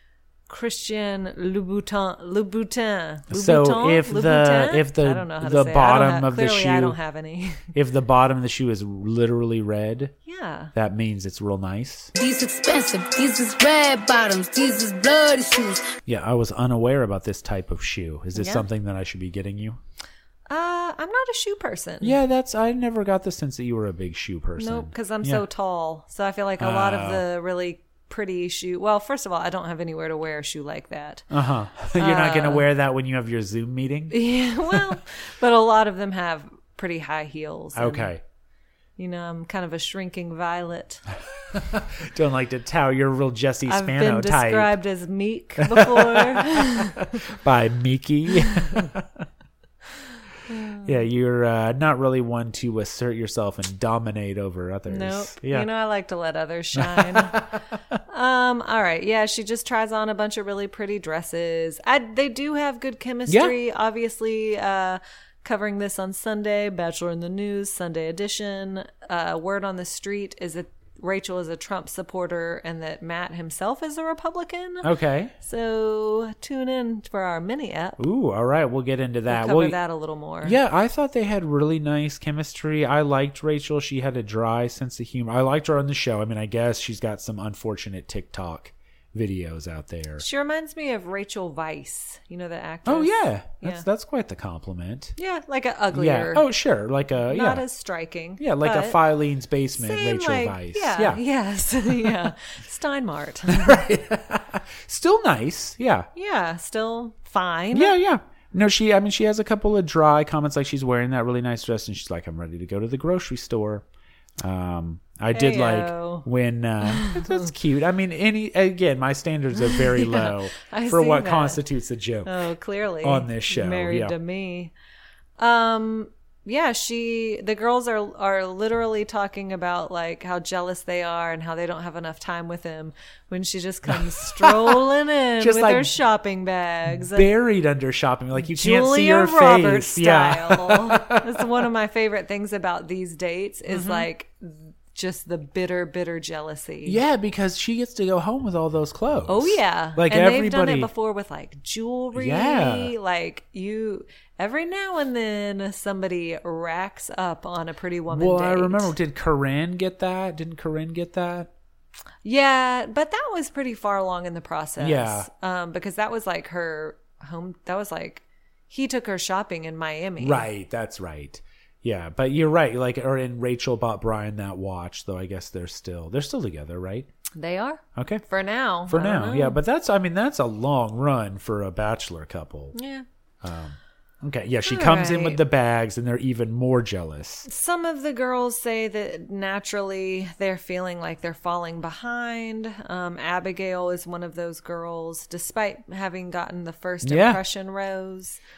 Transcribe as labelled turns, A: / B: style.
A: Christian Louboutin. Louboutin. Louboutin?
B: So if the-
A: Louboutin?
B: if the-
A: I don't know how
B: the
A: to say it. I don't
B: bottom
A: have-
B: of the
A: clearly I
B: shoe-
A: don't have any.
B: If the bottom of the shoe is literally red,
A: yeah.
B: that means it's real nice.
C: These expensive, these is red bottoms, these is bloody shoes.
B: Yeah, I was unaware about this type of shoe. Is this
A: Yeah.
B: something that I should be getting you?
A: Uh, I'm not a shoe person.
B: Yeah, that's. I never got the sense that you were a big shoe person.
A: Nope, because I'm
B: Yeah. Oh.
A: so tall. So I feel like a lot of the really pretty shoe. Well, first of all, I don't have anywhere to wear a shoe like that.
B: Uh-huh. You're not going to wear that when you have your Zoom meeting?
A: uh, yeah, well, but a lot of them have pretty high heels. and,
B: Okay.
A: You know, I'm kind of a shrinking violet.
B: Don't like to tout. You're a real Jesse
A: I've
B: Spano
A: been
B: type
A: described as meek before.
B: by Miki. yeah, you're uh, not really one to assert yourself and dominate over others.
A: nope.
B: Yeah.
A: You know, I like to let others shine. um, all right. Yeah, she just tries on a bunch of really pretty dresses. I, they do have good chemistry, obviously. Uh, covering this on Sunday, Bachelor in the News, Sunday edition. Uh, word on the street is that Rachel is a Trump supporter and that Matt himself is a Republican.
B: okay.
A: So tune in for our mini app.
B: Ooh, all right. We'll get into that.
A: Cover
B: Well,
A: that a little more.
B: Yeah, I thought they had really nice chemistry. I liked Rachel. She had a dry sense of humor. I liked her on the show. I mean, I guess she's got some unfortunate TikTok videos out there.
A: She reminds me of Rachel Weisz. You know the actress.
B: Oh yeah, that's
A: Yeah.
B: that's quite the compliment.
A: Yeah, like a uglier.
B: Yeah. Oh sure, like a
A: not
B: yeah,
A: as striking.
B: yeah, like a
A: but
B: Filene's basement,
A: same,
B: Rachel
A: like-
B: Weiss.
A: Yeah,
B: Yeah.
A: Yes. yeah. Steinmart.
B: still nice. Yeah,
A: Yeah. Still fine.
B: yeah, yeah. No, she. I mean, she has a couple of dry comments, like she's wearing that really nice dress, and she's like, "I'm ready to go to the grocery store." Um, I did
A: Heyo.
B: like when uh, that's- that's cute. I mean, any again, my standards are very low
A: I
B: for
A: see
B: what
A: that.
B: constitutes a joke.
A: Oh, clearly
B: On this show,
A: married
B: yeah.
A: to me. Um. Yeah, she. The girls are are literally talking about like how jealous they are and how they don't have enough time with him when she just comes strolling in
B: Just
A: with
B: like
A: her shopping bags. and
B: Buried under shopping, like you can't see
A: Julia
B: your
A: Roberts
B: face. Yeah.
A: style. That's one of my favorite things about these dates is
B: Mm-hmm.
A: like just the bitter, bitter jealousy.
B: Yeah, because she gets to go home with all those clothes.
A: Oh yeah.
B: like
A: and
B: everybody.
A: they've done it before with like jewelry.
B: Yeah.
A: Like you every now and then somebody racks up on a pretty woman.
B: Well,
A: date.
B: I remember. Did Corinne get that? Didn't Corinne get that?
A: Yeah, but that was pretty far along in the process.
B: Yeah.
A: Um, because that was like her home that was like he took her shopping in Miami.
B: Right, that's right. Yeah, but you're right. Like, or in Rachel bought Brian that watch, though. I guess they're still they're still together, right?
A: They are.
B: Okay,
A: For now.
B: for
A: I don't
B: now,
A: know.
B: yeah. But that's I mean that's a long run for a bachelor couple.
A: Yeah.
B: Okay, yeah. She
A: All
B: comes in
A: right.
B: with the bags, and they're even more jealous.
A: Some of the girls say that naturally they're feeling like they're falling behind. Um, Abigail is one of those girls, despite having gotten the first
B: Yeah.
A: impression rose.